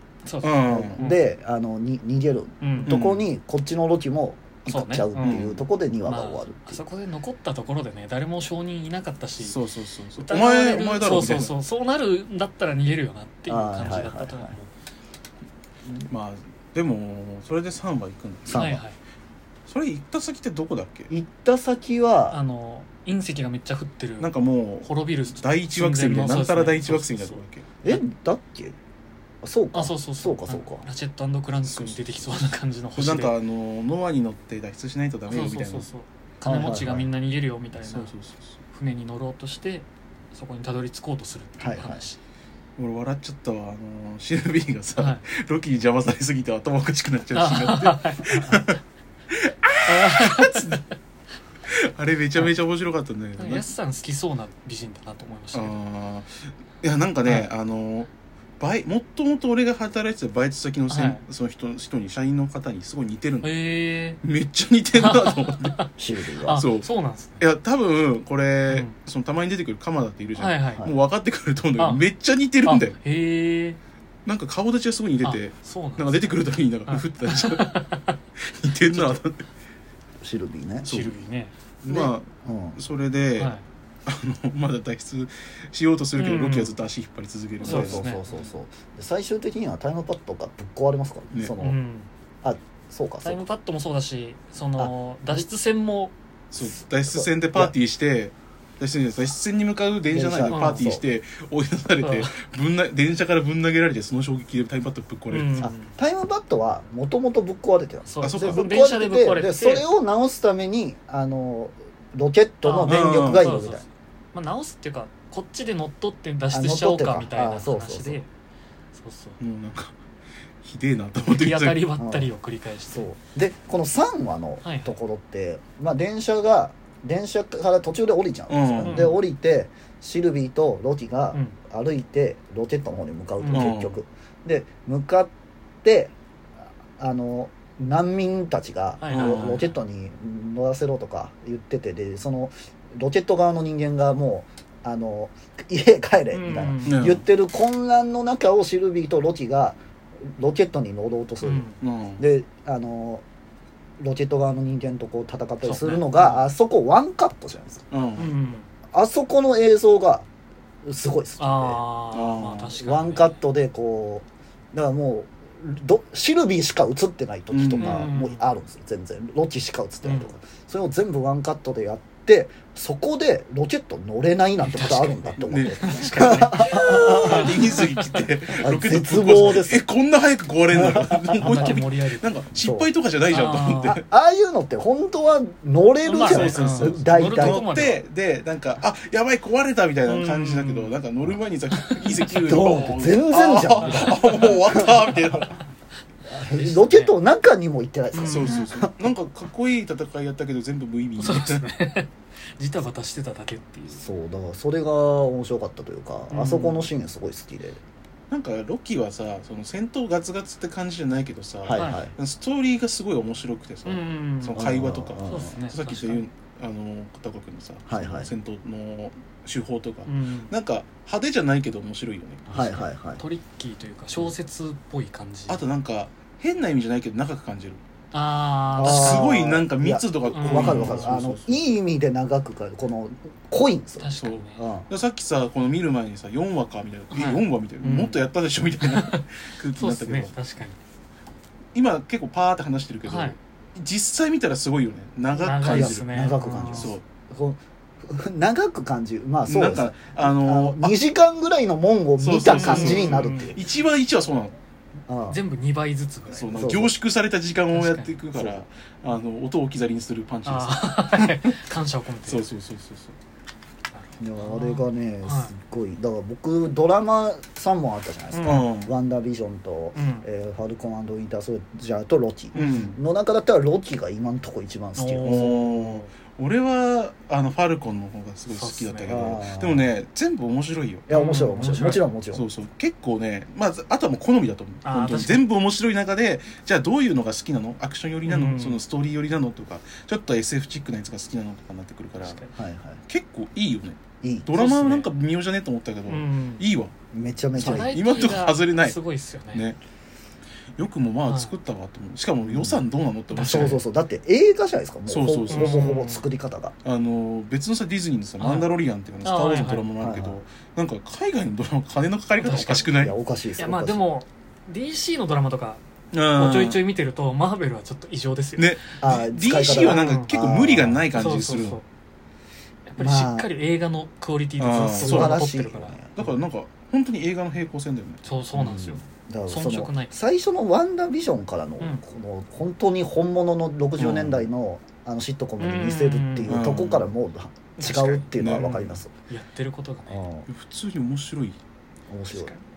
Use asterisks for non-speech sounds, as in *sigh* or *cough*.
そうう、そうんんであのに逃げるうんとこにこっちのロキも行っちゃうってそうねいうとこで2話がま終わあるっあてい、そうこで残ったところでね誰も証人いなかったしそうそうそうそうお疑われ前るお前だろそうみたそいなうそうそうなるんだったら逃げるよなっていう感じだったと思うはいはいはいはいまあでもそれで3話行くんだ三話はいはいそれ行った先ってどこだっけ行った先はあの隕石がめっちゃ降ってるなんかもう滅びる第一惑星みたいな寸前のなんたら第一惑そ星うみでたいすねなとこだっけえだっけあそうかあそうそうそうかそうかあのラチェットクランクに出てきそうな感じの星でなんかあのノアに乗って脱出しないとダメそようみたいそうなそうそう金持ちがみんな逃げるよみたいなそうそうそうそう船に乗ろうとしてそこにたどり着こうとするっていう話俺笑っちゃったわあのシルビーがさ、はいロキに邪魔されすぎて頭おかしくなっちゃうしなってああれめちゃめちゃ面白かったんだけどーねやすさん好きそうな美人だなと思いましたけどあーいやなんかね、あのバイもっともっと俺が働いてたバイト先のせん、はいその人人に社員の方にすごい似てるのへえめっちゃ似てるなと思 *laughs* ってシルビーあがそそううなんですねいや多分これ、うんそのたまに出てくる鎌田っているじゃん、はいはいもう分かってくると思うんだけどあめっちゃ似てるんだよあへえなんか顔立ちがすごい似ててそうなんでなんすか出てくるたびになんかあふってな *laughs* っちゃう似てんなと思ってシルビーねそシルビーねまうんあそれで、はいあのまだ脱出しようとするけど、うんロキはずっと足引っ張り続けるそうですそうねそうそうそうで最終的にはタイムパッドがぶっ壊れますからねねその、うんそうかタそイうムパかッドもそうだしその脱出船もそう脱出船でパーティーして脱出船じゃない脱出船に向かう電車内で電パ車ーティーして追い出されてぶんな電車からぶん投げられてその衝撃でタイムパッドぶっ壊れる、うんあタイムパッドはもともとぶっ壊れてたんですそうあそうでかぶっ電壊車れでてぶっ壊れてでそれを直すためにあのロケットの電力がいるみたいあーそうそうそうまあ、直すっていうかこっちで乗っ取って脱出しちゃおうかみたいな話であそう乗っ取ってかあーそうそうそうそうもうなんかひでえなと思行ってきき当たりたばったりを繰り返してそうでこの3話のところって、まあ、電車が電車から途中で降りちゃうんですよ、うんで降りてシルビーとロキがうん歩いてロケットの方に向かうと、うん結局で向かってあの難民たちがはいはいはいロケットに乗らせろとか言っててでそのロケット側の人間がもうあの家帰れみたういな、んうん言ってる混乱の中をシルビーとロキがロケットに乗ろうとすうる、んうんであのロケット側の人間とこう戦ったりするのそうが、ねあそこワンカットじゃないですかうんうんあそこの映像がすごいですああーーまあ確かにね、ワンカットでこうだからもうどシルビーしか映ってない時とかうんもうあるんですよ全然ロキしか映ってないとか、それを全部ワンカットでやってそこでロケット乗れないなんてことあるんだって思って、ね確かに隕石来てあロケット絶望ですえこんな早く壊れん *laughs* のなんかあんだけ盛り上げてなんか失敗とかじゃないじゃんと思ってああああいうのって本当は乗れるじゃないですか、まあそうそうそう大乗体るとこ乗ってでなんかあやばい壊れたみたいな感じだけどうんなんか乗る前にさ隕石 *laughs* 来るドーンって全然じあゃんあもう終わったみたいなロケットの中にも行ってないですか、そうそうそう。なんかかっこいい戦いやったけど全部無意味。そうですね *laughs* ジタバタしてただけっていうそうだからそれが面白かったというか、うんあそこのシーンすごい好きで、なんかロキはさ、その戦闘ガツガツって感じじゃないけどさ、はいははいい、ストーリーがすごい面白くてさ、うんそそうの会話とかうんうですねさっき言った確よあの片岡君のさ、はいはいその戦闘の手法とかか、にうんなんか派手じゃないけど面白いよね。はいはいはいトリッキーというか小説っぽい感じあとなんか変な意味じゃないけど長く感じる。あああすごいなんか密度が濃いやわかるわかる、うんあのいい意味で長くかこの濃いんですよ、確かにねうん、でさっきさこの見る前にさ4話かみたいな、はいえ4話みたいな、うんもっとやったでしょみたいな空気そにうでなったすけど、ね確かに今結構パーって話してるけど、はい実際見たらすごいよね長く長感いじでるすね長く感じるそうこの *laughs* 長く感じるまあそうなでんすねかああのの2時間ぐらいの門を見た感じになるっていうそう一話一話そうなのうん全部2倍ずつぐらいそうなそのうそう凝縮された時間をやっていくから確あの音を置き去りにするパンチですあー感謝を込めてそうそうそうそうそういやあれがねはいすっごいだから僕ドラマ3本あったじゃないですか、うんワンダービジョンと、うんえーファルコンウィンターソルジャーとロキうんの中だったらロキが今のとこ一番好きおよーおー俺はあのファルコンの方がすごい好きだったけそうどっすねでもね全部面白いよいや面白いうん面白い面もち白ろんもちろんそうそう結構ね、まあ、あとはもう好みだと思うあー本当に確かに全部面白い中でじゃあどういうのが好きなのアクション寄りなの、うんそのストーリー寄りなのとかちょっと SF チックなやつが好きなのとかになってくるから確かはいは結構いいよねいいいドラマはなんか微妙じゃねえと思ったけど、にうんいいわめちゃめちバゃラいいエティ今のとこ外れないがすごいっすよねねよくもまはあい作ったわと思うしかも予算どうなのって思っそうそううそうだって映画じゃないですかもそうそうそうほぼほぼほぼ作り方があの別のさディズニーのさ「はいマンダロリアン」っていうのスター・ウォーズのドラマもあるけあはいどなんか海外のドラマ金のかかり方おかしくないいやおかしいですいやまあおかでしも DC のドラマとかもをちょいちょい見てるとマーベルはちょっと異常ですよねあー使い方 DC はなんうかん結構無理がない感そうじすそうるそうのやっぱりしっかり映画のクオリティあーでずっと素晴ら残っしていよるねからだからなんか本当に映画の平行線だよねそうそうなんですよ、だからそ遜色なのい最初の「ワンダービジョン」からの,、うんこの本当に本物の60年代の,、あのシットコムに見せるっていうとこからもうはうん違うっていうのは分かります、やってることがね普通に面白い面白い確か